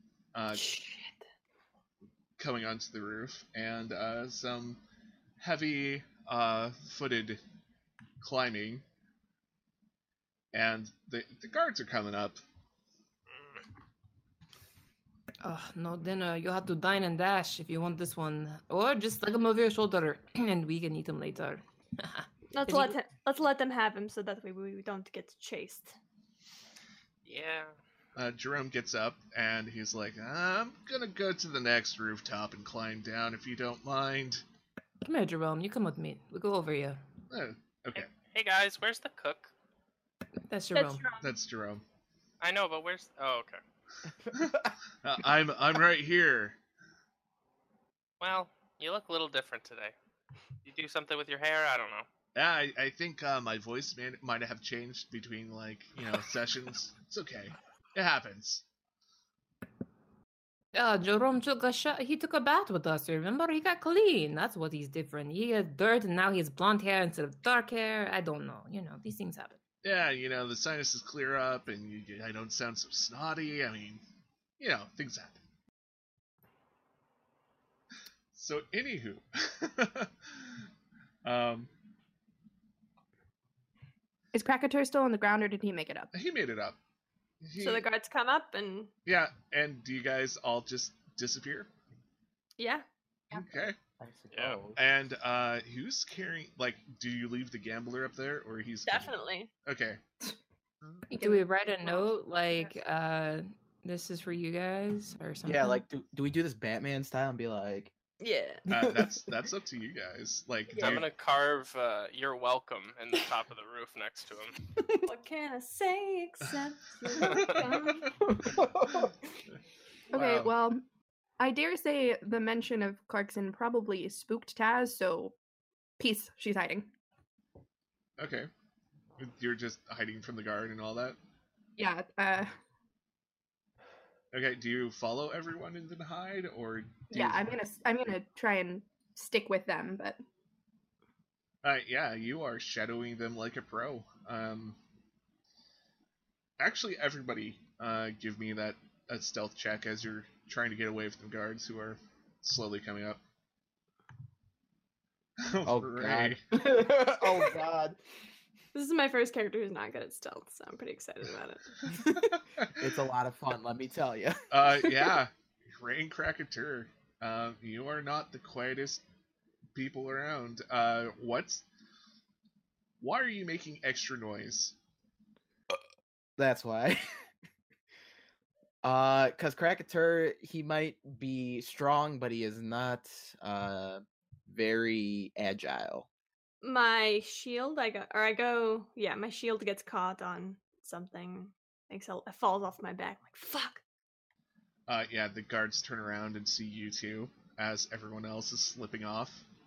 uh, Shit. coming onto the roof, and uh, some heavy uh, footed climbing. And the the guards are coming up. Oh, no dinner. You'll have to dine and dash if you want this one. Or just slug him over your shoulder and we can eat him later. Let's Is he- let him, let's let them have him so that we, we don't get chased. Yeah. Uh, Jerome gets up and he's like, "I'm gonna go to the next rooftop and climb down if you don't mind." come here, Jerome. You come with me. We'll go over here. Uh, okay, Hey guys, where's the cook? That's Jerome. That's wrong. that's Jerome. I know, but where's? Oh, okay. Uh, I'm I'm right here. Well, you look a little different today. You do something with your hair? I don't know. Yeah, I, I think uh, my voice may, might have changed between like you know sessions. It's okay. It happens. Yeah, Ah, Jerome took a shot. He took a bath with us. you Remember, he got clean. That's what he's different. He had dirt, and now he has blonde hair instead of dark hair. I don't know. You know, these things happen. Yeah, you know the sinuses clear up, and you, I don't sound so snotty. I mean, you know things happen. So anywho, um, Is Krakatoa still on the ground, or did he make it up? he made it up. He, So the guards come up and yeah, and do you guys all just disappear? yeah, Okay. I Yeah. suppose. And uh who's carrying? Like, do you leave the gambler up there, or he's definitely. okay? He Do we can- write a Well, note like, uh, "This is for you guys" or something? Yeah, like do, do we do this Batman style and be like Yeah. uh, that's that's up to you guys. Like, I'm do- gonna carve uh, "You're welcome" in the top of the roof next to him. what can I say except you're welcome? Okay, Wow. well, I dare say the mention of Clarkson probably spooked Taz, so peace. She's hiding. okay, you're just hiding from the guard and all that. Yeah. Uh, Okay, do you follow everyone and then hide, or do yeah. You... I'm gonna. s- I'm gonna try and stick with them, but Uh, yeah, you are shadowing them like a pro. Um, actually, everybody, uh, give me that a stealth check as you're trying to get away from the guards who are slowly coming up. Oh Hooray. god. oh god. This is my first character who's not good at stealth, so I'm pretty excited about it. It's a lot of fun, let me tell you. Uh, yeah, Rain Crackateur. Um, you are not the quietest people around. Uh, what's? Why are you making extra noise? That's why. uh, cause Krakatur, he might be strong, but he is not uh very agile. My shield, I go, or I go, yeah, my shield gets caught on something. Makes it, it falls off my back. like, fuck. Uh, yeah, the guards turn around and see you two as everyone else is slipping off.